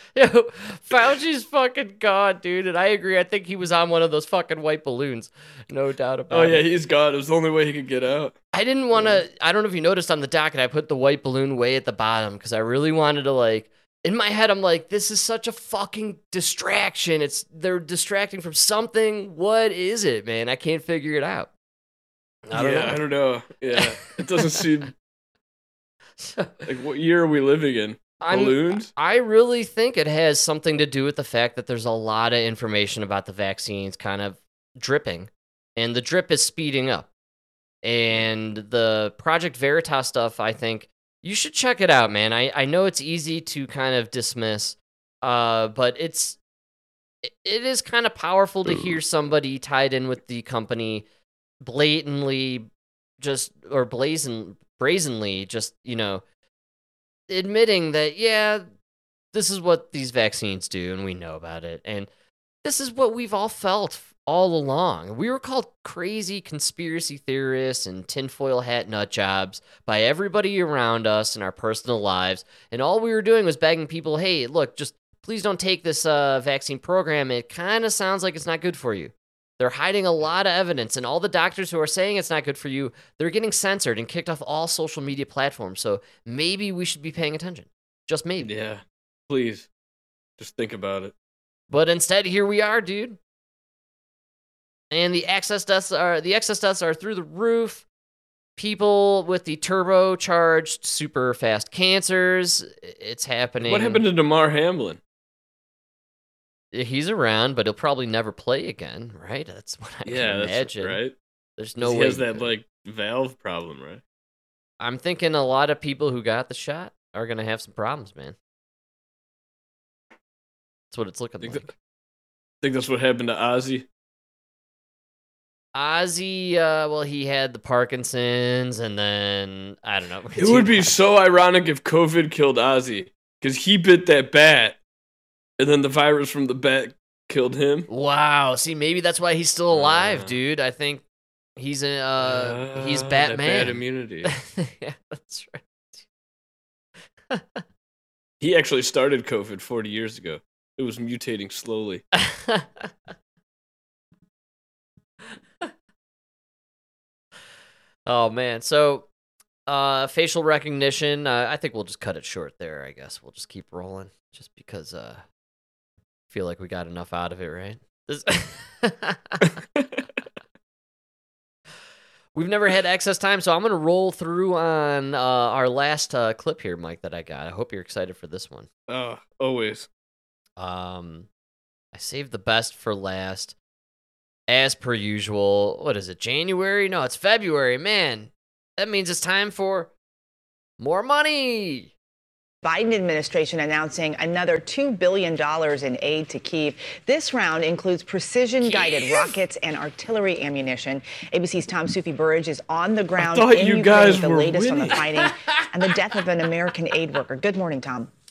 Yo, Fauci's fucking god, dude, and I agree. I think he was on one of those fucking white balloons, no doubt about oh, it. Oh it. yeah, he's gone. It was the only way he could get out. I didn't want to. I don't know if you noticed on the docket, I put the white balloon way at the bottom because I really wanted to like. In my head, I'm like, this is such a fucking distraction. It's they're distracting from something. What is it, man? I can't figure it out. I don't yeah, know. I don't know. Yeah, it doesn't seem So, like what year are we living in? Balloons? I really think it has something to do with the fact that there's a lot of information about the vaccines kind of dripping, and the drip is speeding up. And the Project Veritas stuff, I think you should check it out, man. I, I know it's easy to kind of dismiss, uh, but it's it- it is kind of powerful to hear somebody tied in with the company blatantly just or blazon brazenly just you know admitting that yeah this is what these vaccines do and we know about it and this is what we've all felt all along we were called crazy conspiracy theorists and tinfoil hat nut jobs by everybody around us in our personal lives and all we were doing was begging people hey look just please don't take this uh, vaccine program it kind of sounds like it's not good for you they're hiding a lot of evidence, and all the doctors who are saying it's not good for you, they're getting censored and kicked off all social media platforms. So maybe we should be paying attention. Just maybe. Yeah, please, just think about it. But instead, here we are, dude. And the access deaths are the excess deaths are through the roof. people with the turbocharged super fast cancers. It's happening. What happened to Damar Hamlin? He's around, but he'll probably never play again, right? That's what I yeah, can that's imagine. right. There's no he way. has that like valve problem, right? I'm thinking a lot of people who got the shot are gonna have some problems, man. That's what it's looking Think like. that- think that's what happened to Ozzy. Ozzy, uh, well, he had the Parkinson's, and then I don't know. It would be so ironic if COVID killed Ozzy because he bit that bat, and then the virus from the bat killed him. Wow. See, maybe that's why he's still alive, Uh. dude. I think he's a uh, he's Ah, that Batman. bad immunity. yeah, that's right. He actually started COVID 40 years ago. It was mutating slowly. Oh man. So, uh, facial recognition. Uh, I think we'll just cut it short there. I guess we'll just keep rolling, just because uh, I feel like we got enough out of it, right? This- We've never had excess time, so I'm gonna roll through on uh, our last uh, clip here, Mike, that I got. I hope you're excited for this one. Oh, always. Um, I saved the best for last, as per usual. What is it? January? No, it's February. Man, that means it's time for more money. Biden administration announcing another $2 billion in aid to Kiev. This round includes precision guided Kyiv? rockets and artillery ammunition. ABC's Tom Soufi Burridge is on the ground thought in you Ukraine guys with the were latest on the fighting and the death of an American aid worker. Good morning, Tom.